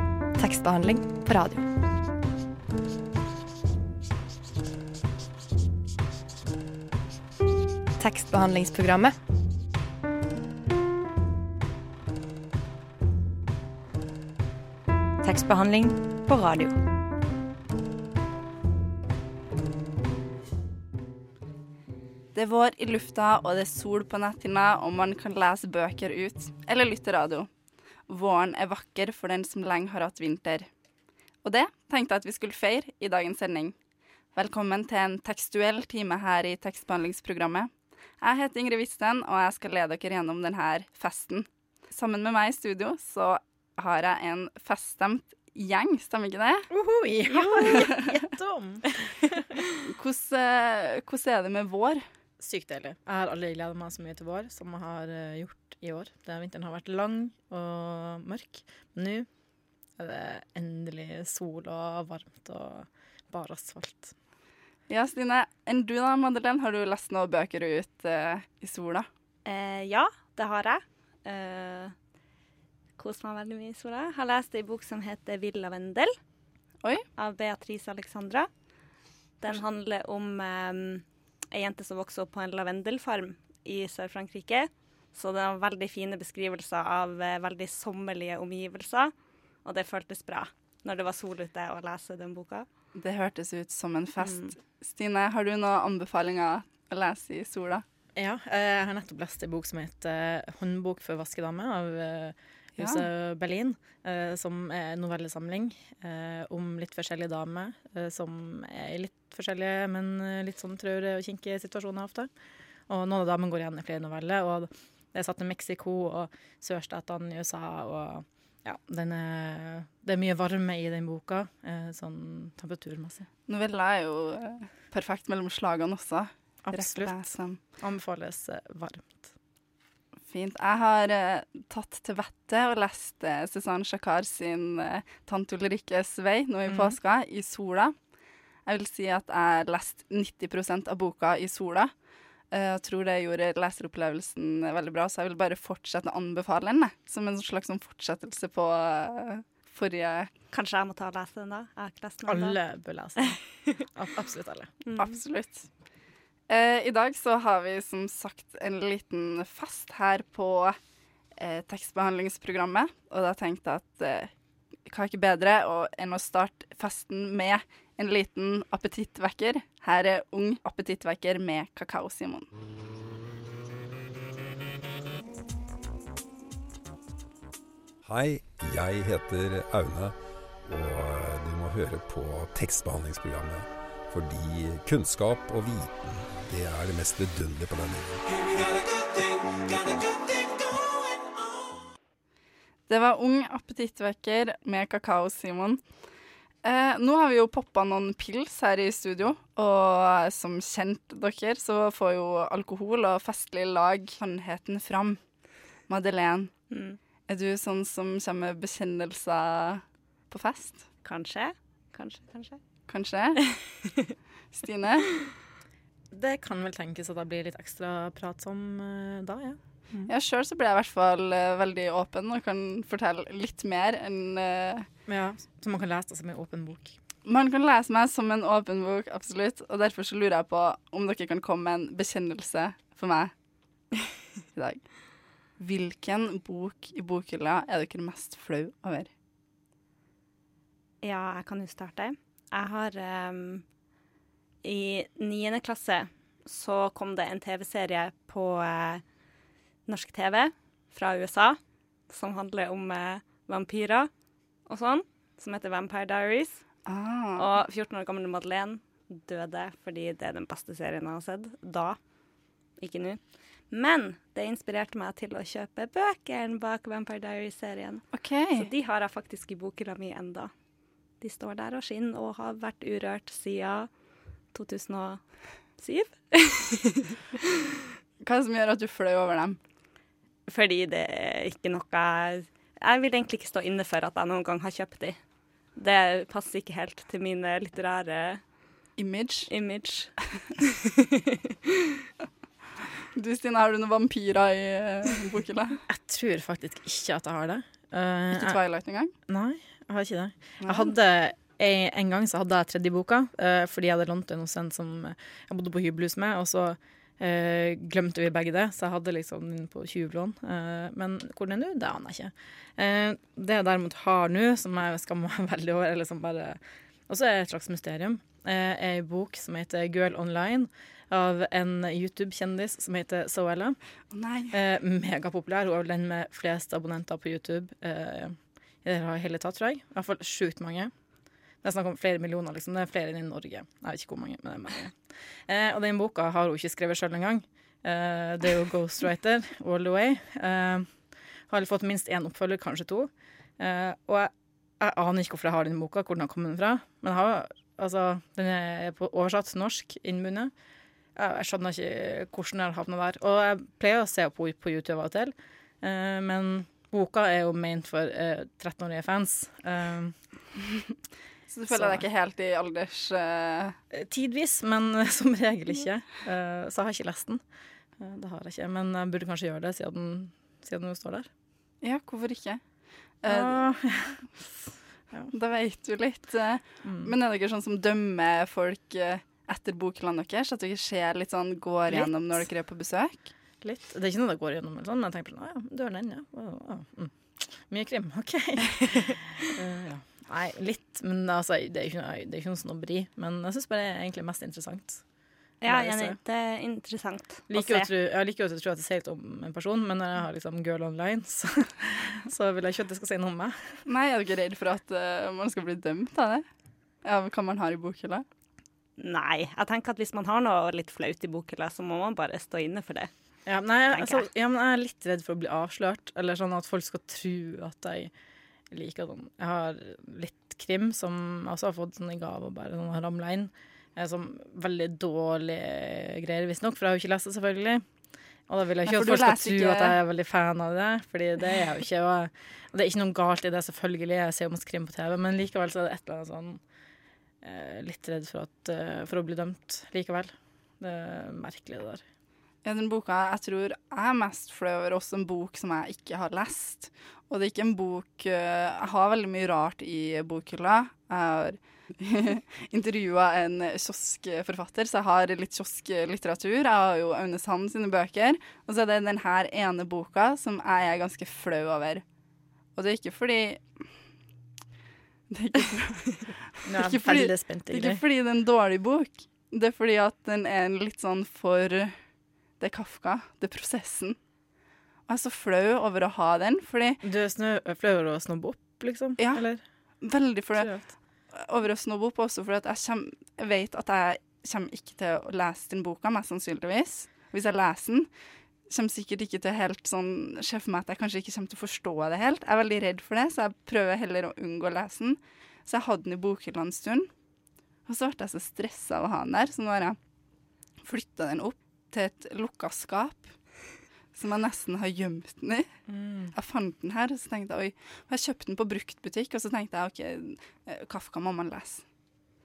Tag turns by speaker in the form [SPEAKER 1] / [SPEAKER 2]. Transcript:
[SPEAKER 1] Tekstbehandling på radio. Tekstbehandlingsprogrammet. Tekstbehandling på radio.
[SPEAKER 2] Det er vår i lufta, og det er sol på netthinna, og man kan lese bøker ut, eller lytte radio. Våren er vakker for den som lenge har hatt vinter. Og det tenkte jeg at vi skulle feire i dagens sending. Velkommen til en tekstuell time her i tekstbehandlingsprogrammet. Jeg heter Ingrid Wisten, og jeg skal lede dere gjennom denne festen. Sammen med meg i studio så har jeg en feststemt gjeng, stemmer ikke det?
[SPEAKER 3] Uhu, ja, gjett om.
[SPEAKER 2] Hvordan, hvordan er det med vår?
[SPEAKER 3] Sykt deilig. Jeg har aldri gleda meg så mye til vår som jeg har eh, gjort i år. Det, vinteren har vært lang og mørk. Men nå er det endelig sol og varmt og bare asfalt.
[SPEAKER 2] Ja, Stine. Enn du da, Madeleine? Har du lest noen bøker ut uh, i sola?
[SPEAKER 4] Eh, ja, det har jeg. Eh, Kost meg veldig mye i sola. Har lest ei bok som heter 'Villa Vendel'
[SPEAKER 2] Oi.
[SPEAKER 4] av Beatrice Alexandra. Den handler om eh, ei jente som vokser opp på en lavendelfarm i Sør-Frankrike. Så det var veldig fine beskrivelser av eh, veldig sommerlige omgivelser. Og det føltes bra når det var sol ute å lese den boka.
[SPEAKER 2] Det hørtes ut som en fest. Stine, har du noen anbefalinger å lese i sola?
[SPEAKER 3] Ja, eh, jeg har nettopp lest en bok som heter 'Håndbok for vaskedame' av Huset Huset Berlin. eh, Som er en novellesamling eh, om litt forskjellige damer eh, som er i litt forskjellige, men eh, litt sånn traure og kinkige situasjoner ofte. Og noen av damene går igjen i flere noveller. og det er satt i Mexico og sørstatene i USA. og ja, den er, Det er mye varme i den boka, eh, sånn temperaturmessig.
[SPEAKER 2] Novella er jo eh, perfekt mellom slagene også.
[SPEAKER 3] Absolutt.
[SPEAKER 2] lesen.
[SPEAKER 3] Anbefales eh, varmt.
[SPEAKER 2] Fint. Jeg har eh, tatt til vettet og lest eh, Susanne Chakar sin eh, 'Tante Ulrikkes vei' nå i
[SPEAKER 3] mm.
[SPEAKER 2] påska, i sola. Jeg vil si at jeg leste 90% av boka i sola. Eh, og tror det gjorde leseropplevelsen veldig bra, så jeg vil bare fortsette å anbefale den, som en slags sånn fortsettelse på eh, forrige
[SPEAKER 4] Kanskje jeg må ta og lese den, da? Jeg har ikke lest den.
[SPEAKER 3] Alle bør lese den. Absolutt alle.
[SPEAKER 4] Mm.
[SPEAKER 2] Absolutt. Eh, I dag så har vi som sagt en liten fest her på eh, tekstbehandlingsprogrammet, og da tenkte jeg at eh, hva er ikke bedre enn å starte festen med en liten appetittvekker. Her er Ung appetittvekker med Kakao-Simon.
[SPEAKER 5] Hei, jeg heter Aune, og du må høre på tekstbehandlingsprogrammet. Fordi kunnskap og viten, det er det mest vidunderlige på denne jorden.
[SPEAKER 2] Det var Ung appetittvekker med Kakao-Simon. Eh, nå har vi jo poppa noen pils her i studio, og som kjent dere, så får jo alkohol og festlig lag sannheten fram. Madeleine,
[SPEAKER 4] Mm.
[SPEAKER 2] er du sånn som kommer med bekjennelser på fest?
[SPEAKER 4] Kanskje. Kanskje, kanskje.
[SPEAKER 2] Kanskje? Stine?
[SPEAKER 3] Det kan vel tenkes at jeg blir litt ekstra pratsom eh, da, ja.
[SPEAKER 2] Ja, sjøl så blir jeg i hvert fall eh, veldig åpen og kan fortelle litt mer enn uh,
[SPEAKER 3] ja. Så man kan lese det som en åpen bok.
[SPEAKER 2] Man kan lese meg som en åpen bok, absolutt. Og derfor så lurer jeg på om dere kan komme med en bekjennelse for meg i dag. Hvilken bok i bokhylla er dere mest flau over?
[SPEAKER 4] Ja, jeg kan jo starte. Jeg har um, I niende klasse så kom det en TV-serie på eh, norsk TV fra USA som handler om eh, vampyrer og sånn, som heter Vampire Diaries.
[SPEAKER 2] Ah,
[SPEAKER 4] Og 14 år gamle Madeleine døde fordi det er den beste serien jeg har sett. Da. Ikke nå. Men det inspirerte meg til å kjøpe bøkene bak Vampire Diaries-serien.
[SPEAKER 2] Okay.
[SPEAKER 4] Så de har jeg faktisk i bokhylla mi enda. De står der og skinner og har vært urørt siden 2007.
[SPEAKER 2] Hva er det som gjør at du fløy over dem?
[SPEAKER 4] Fordi det er ikke noe jeg Jeg vil egentlig ikke stå inne for at jeg noen gang har kjøpt de. Det passer ikke helt til mine litterære
[SPEAKER 2] Image.
[SPEAKER 4] image.
[SPEAKER 2] Du Stine, har du noen vampyrer i uh, bokhylla?
[SPEAKER 3] Jeg tror faktisk ikke at jeg har det. Uh,
[SPEAKER 2] Ikke Twilight engang?
[SPEAKER 3] Nei, jeg har ikke det.
[SPEAKER 2] Nei.
[SPEAKER 3] Jeg hadde en, en gang så hadde jeg tredje boka, uh, fordi jeg hadde lånt den hos en som jeg bodde på hybelhus med, og så eh, glemte vi begge det, så jeg hadde liksom den på tjuvlån. Eh, men hvor den er nå, det aner jeg ikke. Eh, det jeg derimot har nå, som jeg skammer meg veldig over, eller som bare også er et slags mysterium, eh, er en bok som heter Girl Online, av en YouTube-kjendis som heter Zoella. Eh, megapopulær. Hun er vel den med flest abonnenter på YouTube eh, i det hele tatt, tror jeg. I hvert fall sjukt mange. Det er snakk om flere millioner, liksom. Det er flere enn i Norge. Jeg vet ikke hvor mange, men det er mange. Eh, og den boka har hun ikke skrevet sjøl engang. Eh, det er jo ghostwriter all the way. Eh, har fått minst én oppfølger, kanskje to. Eh, og jeg, jeg aner ikke hvorfor jeg har den boka, hvor den har kommet fra. Men har, altså, den er på oversatt norsk innbundet. Jeg jeg skjønner ikke hvordan den har havna der. Og jeg pleier å se på på YouTube av og til, eh, men boka er jo ment for eh, 13-årige fans.
[SPEAKER 2] Så du føler
[SPEAKER 3] Så-
[SPEAKER 2] deg ikke helt i alders... Uh...
[SPEAKER 3] tidvis, men som regel ikke. Uh, så jeg har ikke lest den. Uh, det har jeg ikke, men jeg burde kanskje gjøre det siden, siden hun står der.
[SPEAKER 2] ja, hvorfor ikke? Uh,
[SPEAKER 3] Ah,
[SPEAKER 2] Da vet du litt.
[SPEAKER 3] mm.
[SPEAKER 2] Men er dere sånn som dømmer folk etter boklandet deres? At dere ser litt sånn, går
[SPEAKER 3] Litt.
[SPEAKER 2] gjennom når dere er på besøk?
[SPEAKER 3] Litt. Det er ikke noe det går gjennom, sånn, men jeg tenker på, «Å ja, du har den, ja. Å, å, mm. Mye krim, OK. uh, ja. Nei, litt, men altså, det er ikke noe, det er ikke noe snobberi. Men jeg syns bare det er egentlig mest interessant.
[SPEAKER 4] Ja, enig. Det er interessant å
[SPEAKER 3] Liker å
[SPEAKER 4] se.
[SPEAKER 3] tro, jeg liker jo å tro at det sier litt om en person, men når jeg har liksom girl online, så, så vil jeg ikke at det skal si noe om meg.
[SPEAKER 2] Nei, er ikke redd for at uh, man skal bli dømt av det? Av hva man har i bokhylla?
[SPEAKER 4] Nei, jeg tenker at hvis man har noe litt flaut i bokhylla, så må man bare stå inne for det.
[SPEAKER 3] Ja, nei, altså,
[SPEAKER 4] jeg.
[SPEAKER 3] ja, men jeg er litt redd for å bli avslørt, eller sånn at folk skal tro at jeg liker sånn. Jeg har litt krim som jeg også har fått sånn i gave og bare sånn har ramla inn. Eh, Som veldig dårlige greier, visstnok, for jeg har jo ikke lest det, selvfølgelig. Og da vil jeg ikke at folk skal tro at jeg er veldig fan av det, fordi det er jo ikke. Og, og det er ikke noe galt i det, selvfølgelig. Jeg ser jo masse krim på TV, men likevel så er det et eller annet sånn eh, Litt redd for, at, eh, for å bli dømt likevel. Det er merkelig, det der.
[SPEAKER 2] Ja, den boka jeg tror jeg er mest flau over, også en bok som jeg ikke har lest. Og det er ikke en bok eh, Jeg har veldig mye rart i bokhylla. Jeg har intervjua en kioskforfatter, så jeg har litt kiosklitteratur. Jeg har jo Aune Sand sine bøker. Og så er det denne ene boka som jeg er ganske flau over. Og det er ikke fordi Det er ikke,
[SPEAKER 3] Nå er
[SPEAKER 2] Ikke fordi- det er ikke fordi det er en dårlig bok. Det er fordi at den er litt sånn for Det er Kafka. Det er prosessen. Og jeg er så flau over å ha den, fordi
[SPEAKER 3] Du er snø, flau over å snobbe opp, liksom?
[SPEAKER 2] Ja.
[SPEAKER 3] Eller?
[SPEAKER 2] Veldig flau over å snobbe opp, også fordi at jeg, kjem, jeg vet at jeg kommer ikke til å lese den boka, mest sannsynligvis. Hvis jeg leser den, kommer sikkert ikke til helt sånn Se for meg at jeg kanskje ikke kommer til å forstå det helt. Jeg er veldig redd for det, så jeg prøver heller å unngå å lese den. Så jeg hadde den i bokhylla en stund, og så ble jeg så stressa av å ha den der, så nå har jeg flytta den opp til et lukka skap. Som jeg nesten har gjemt den i.
[SPEAKER 3] Mm.
[SPEAKER 2] Jeg fant den her, og så tenkte jeg oi. Og jeg kjøpte den på bruktbutikk, og så tenkte jeg OK, eh, Kafka må man lese.